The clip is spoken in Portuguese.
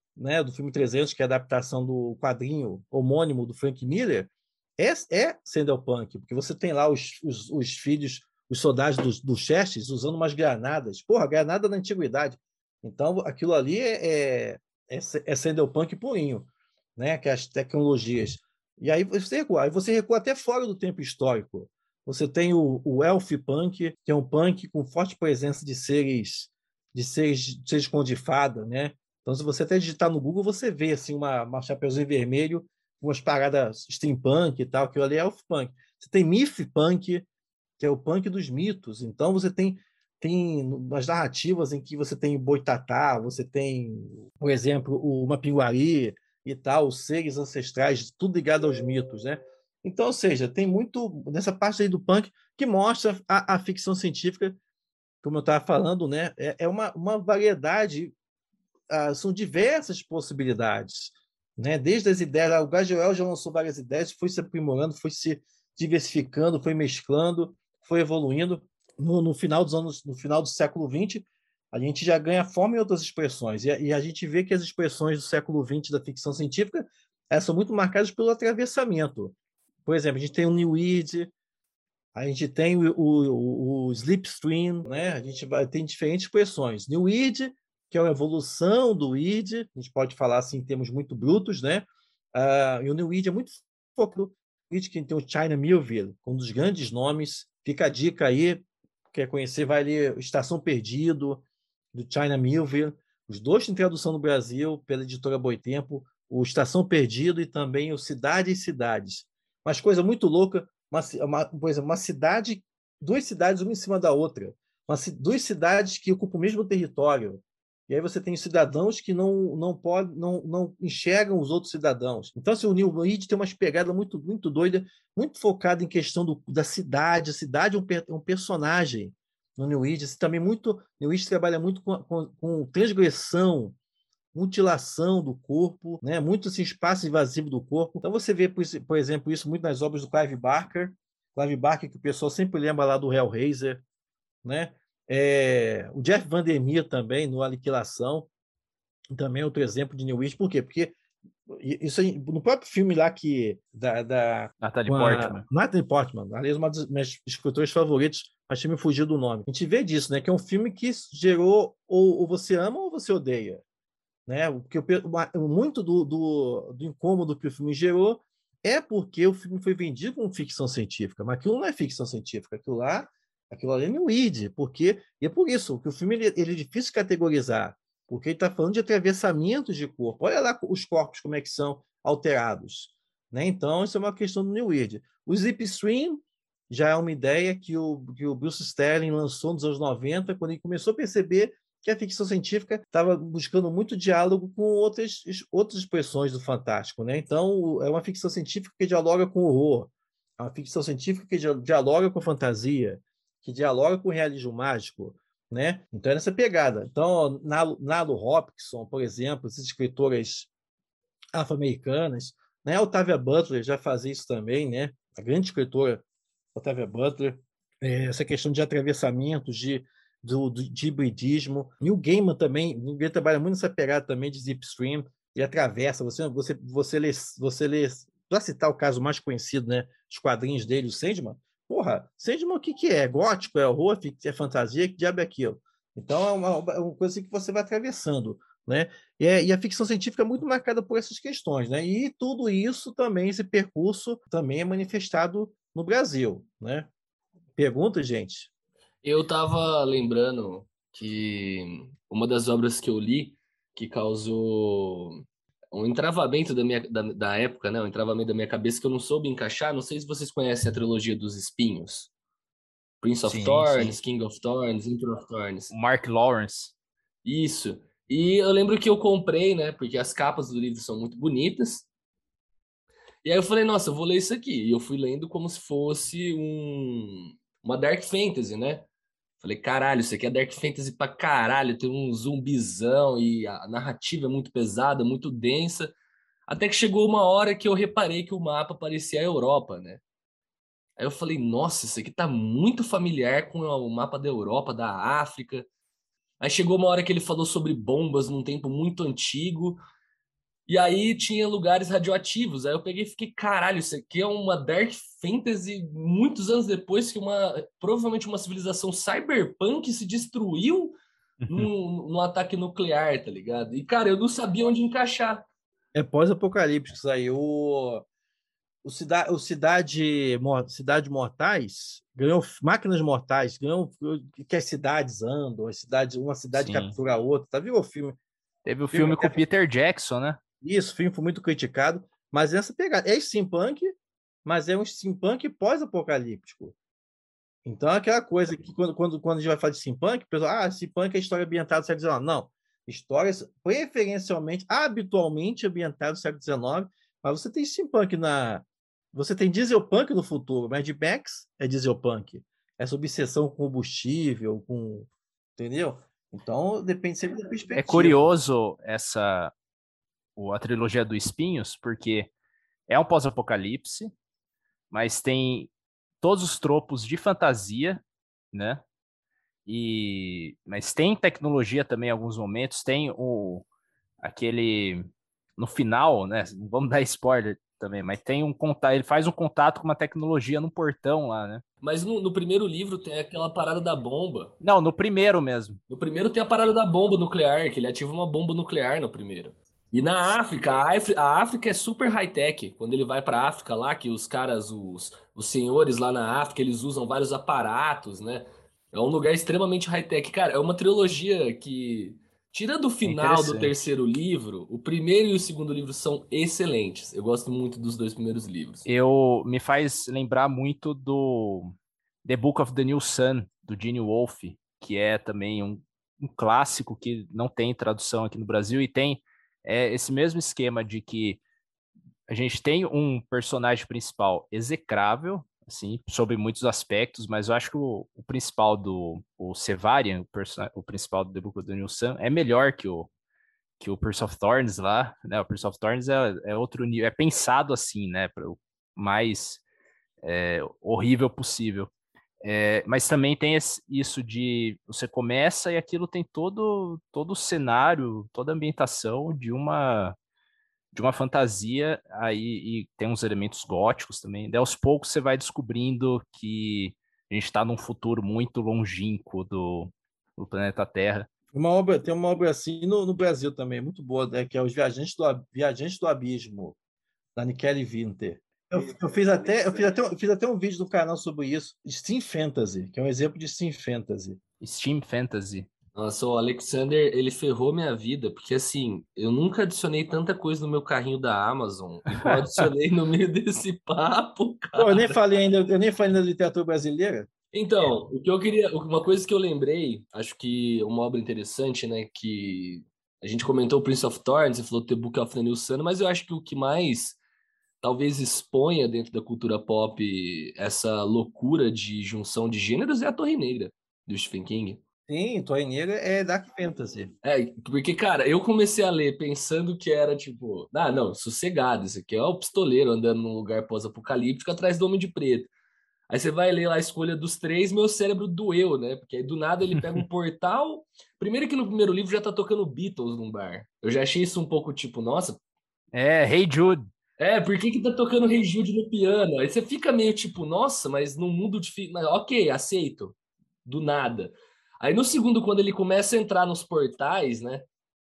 né, do filme 300, que é a adaptação do quadrinho homônimo do Frank Miller, é, é Punk, porque você tem lá os, os, os filhos, os soldados do, do Xerxes usando umas granadas. Porra, granada na antiguidade. Então, aquilo ali é, é, é, é Punk purinho, né? Que as tecnologias. E aí você recua, aí você recua até fora do tempo histórico. Você tem o, o Elf Punk, que é um punk com forte presença de seres de seres, de fada, né? Então, se você até digitar no Google, você vê assim uma, uma chapeuzinho vermelho, umas paradas steampunk e tal, que ali é Elf Punk. Você tem Myth Punk, que é o punk dos mitos. Então, você tem tem umas narrativas em que você tem o Boitatá, você tem, por exemplo, o Mapinguari e tal, os seres ancestrais, tudo ligado aos mitos, né? Então, ou seja, tem muito nessa parte aí do punk que mostra a, a ficção científica, como eu estava falando, né? É, é uma, uma variedade, ah, são diversas possibilidades, né? Desde as ideias, o Gajoel já lançou várias ideias, foi se aprimorando, foi se diversificando, foi mesclando, foi evoluindo. No, no final dos anos, no final do século XX, a gente já ganha forma em outras expressões. E, e a gente vê que as expressões do século XX da ficção científica são muito marcadas pelo atravessamento. Por exemplo, a gente tem o New Weed, a gente tem o, o, o Slipstream, né? a gente vai, tem diferentes expressões. New Weed, que é uma evolução do Weed, a gente pode falar assim em termos muito brutos, né? Uh, e o New Weed é muito foco Weed, que tem o China Millville, um dos grandes nomes. Fica a dica aí, quer conhecer, vai ler Estação Perdido, do China Millville. Os dois têm tradução no Brasil, pela editora Boitempo, o Estação Perdido e também o Cidade e Cidades. Mas coisa muito louca, uma, uma, uma cidade duas cidades uma em cima da outra, uma, duas cidades que ocupam o mesmo território. E aí você tem cidadãos que não não pode, não, não enxergam os outros cidadãos. Então, assim, o New tem uma pegada muito muito doida, muito focada em questão do, da cidade. A cidade é um, um personagem no New Age. Assim, também muito New Age trabalha muito com, com, com transgressão, mutilação do corpo, né? muito assim, espaço invasivo do corpo. Então você vê, por, por exemplo, isso muito nas obras do Clive Barker, Clive Barker que o pessoal sempre lembra lá do Hellraiser, né? É, o Jeff Vandermeer também no Aniquilação, também é outro exemplo de New Age. Por quê? Porque isso no próprio filme lá que da, da Natalie Portman. Natalie Portman, aliás, uma das minhas escritores favoritos, mas me fugiu do nome. A gente vê disso, né? Que é um filme que gerou ou, ou você ama ou você odeia né? Porque muito do, do, do incômodo que o filme gerou é porque o filme foi vendido como ficção científica, mas aquilo não é ficção científica, aquilo lá, aquilo ali é New Id, porque e é por isso que o filme ele, ele é difícil categorizar, porque ele está falando de atravessamentos de corpo. Olha lá os corpos como é que são alterados, né? Então isso é uma questão do New Id. O Zip Stream já é uma ideia que o, que o Bruce Sterling lançou nos anos 90, quando ele começou a perceber que a ficção científica estava buscando muito diálogo com outras, outras expressões do fantástico. Né? Então, é uma ficção científica que dialoga com o horror, é uma ficção científica que dialoga com a fantasia, que dialoga com o realismo mágico. Né? Então, é nessa pegada. Então, Nalo Hopkins, por exemplo, essas escritoras afro-americanas, né? A Octavia Butler já fazia isso também, né? A grande escritora Octavia Butler, é, essa questão de atravessamentos, de do, do, de hibridismo. O Gaiman também, o Gaiman trabalha muito nessa pegada também de Zipstream, e atravessa, você, você, você lê, você lê, para citar o caso mais conhecido, né, os quadrinhos dele, o Sandman, porra, Sandman o que, que é? Gótico, é horror, é fantasia, que diabo é aquilo? Então é uma, é uma coisa que você vai atravessando. Né? E, é, e, a ficção científica é muito marcada por essas questões, né? E tudo isso também, esse percurso também é manifestado no Brasil, né? Pergunta, gente? Eu estava lembrando que uma das obras que eu li que causou um entravamento da minha da, da época, né? Um entravamento da minha cabeça que eu não soube encaixar. Não sei se vocês conhecem a trilogia dos espinhos. Prince of sim, Thorns, sim. King of Thorns, Emperor of Thorns. Mark Lawrence. Isso. E eu lembro que eu comprei, né? Porque as capas do livro são muito bonitas. E aí eu falei, nossa, eu vou ler isso aqui. E eu fui lendo como se fosse um, uma Dark Fantasy, né? Falei, caralho, isso aqui é Dark Fantasy pra caralho, tem um zumbizão e a narrativa é muito pesada, muito densa. Até que chegou uma hora que eu reparei que o mapa parecia a Europa, né? Aí eu falei, nossa, isso aqui tá muito familiar com o mapa da Europa, da África. Aí chegou uma hora que ele falou sobre bombas num tempo muito antigo. E aí tinha lugares radioativos. Aí eu peguei e fiquei, caralho, isso aqui é uma Dark Fantasy muitos anos depois que uma provavelmente uma civilização cyberpunk se destruiu num, num ataque nuclear, tá ligado? E, cara, eu não sabia onde encaixar. É pós-apocalíptico isso aí. O, o, cida, o Cidade, Cidade Mortais ganhou máquinas mortais, ganhou que as cidades andam, as cidades, uma cidade Sim. captura a outra. Tá viu o filme? Teve o filme, filme com o Peter Jackson, né? Isso, o filme foi muito criticado, mas essa pegada é steampunk, mas é um steampunk pós-apocalíptico. Então, é aquela coisa que quando, quando, quando a gente vai falar de steampunk, o pessoal, ah, steampunk é história ambientada no século XIX. Não, histórias preferencialmente, habitualmente ambientadas no século XIX, mas você tem steampunk na... Você tem dieselpunk no futuro, Mad Max é dieselpunk. Essa obsessão com combustível, com... Entendeu? Então, depende sempre da é perspectiva. É curioso essa a trilogia do Espinhos, porque é um pós-apocalipse, mas tem todos os tropos de fantasia, né? E mas tem tecnologia também em alguns momentos, tem o aquele no final, né? Não vamos dar spoiler também, mas tem um contato, ele faz um contato com uma tecnologia no portão lá, né? Mas no, no, primeiro livro tem aquela parada da bomba. Não, no primeiro mesmo. No primeiro tem a parada da bomba nuclear, que ele ativa uma bomba nuclear no primeiro. E na África, a África é super high-tech. Quando ele vai para a África lá, que os caras, os, os senhores lá na África, eles usam vários aparatos, né? É um lugar extremamente high-tech. Cara, é uma trilogia que, tirando o final do terceiro livro, o primeiro e o segundo livro são excelentes. Eu gosto muito dos dois primeiros livros. Eu me faz lembrar muito do The Book of the New Sun, do Gene Wolfe, que é também um, um clássico que não tem tradução aqui no Brasil e tem é, esse mesmo esquema de que a gente tem um personagem principal execrável, assim, sobre muitos aspectos, mas eu acho que o, o principal do o Sevarian, o, o, principal do New Sun, é melhor que o que o Prince of Thorns lá, né? O Prince of Thorns é, é outro nível, é pensado assim, né? Para o mais é, horrível possível. É, mas também tem esse, isso de você começa e aquilo tem todo todo o cenário, toda a ambientação de uma de uma fantasia aí e tem uns elementos góticos também. Daí aos poucos você vai descobrindo que a gente está num futuro muito longínquo do, do planeta Terra. Uma obra, tem uma obra assim no, no Brasil também, muito boa, né, que é Os Viajantes do, Viajantes do Abismo, da Nikele Winter. Eu, eu, fiz até, eu, fiz até, eu fiz até um vídeo no canal sobre isso, Steam Fantasy, que é um exemplo de Steam Fantasy. Steam Fantasy. Nossa, o Alexander, ele ferrou minha vida, porque assim, eu nunca adicionei tanta coisa no meu carrinho da Amazon, e eu adicionei no meio desse papo, cara. Pô, eu nem falei ainda, eu nem falei da literatura brasileira. Então, o que eu queria, uma coisa que eu lembrei, acho que uma obra interessante, né, que a gente comentou o Prince of Thorns, você falou The Book of the New Sun, mas eu acho que o que mais talvez exponha dentro da cultura pop essa loucura de junção de gêneros é a Torre Negra, do Stephen King. Sim, Torre Negra é Dark Fantasy. É, porque, cara, eu comecei a ler pensando que era tipo, ah, não, sossegado, isso aqui é o pistoleiro andando num lugar pós-apocalíptico atrás do Homem de Preto. Aí você vai ler lá a escolha dos três, meu cérebro doeu, né? Porque aí do nada ele pega um portal. Primeiro que no primeiro livro já tá tocando Beatles num bar. Eu já achei isso um pouco tipo, nossa. É, Hey Jude. É, por que que tá tocando Hey Jude no piano? Aí você fica meio tipo, nossa, mas num mundo difícil. Ok, aceito. Do nada. Aí no segundo, quando ele começa a entrar nos portais, né?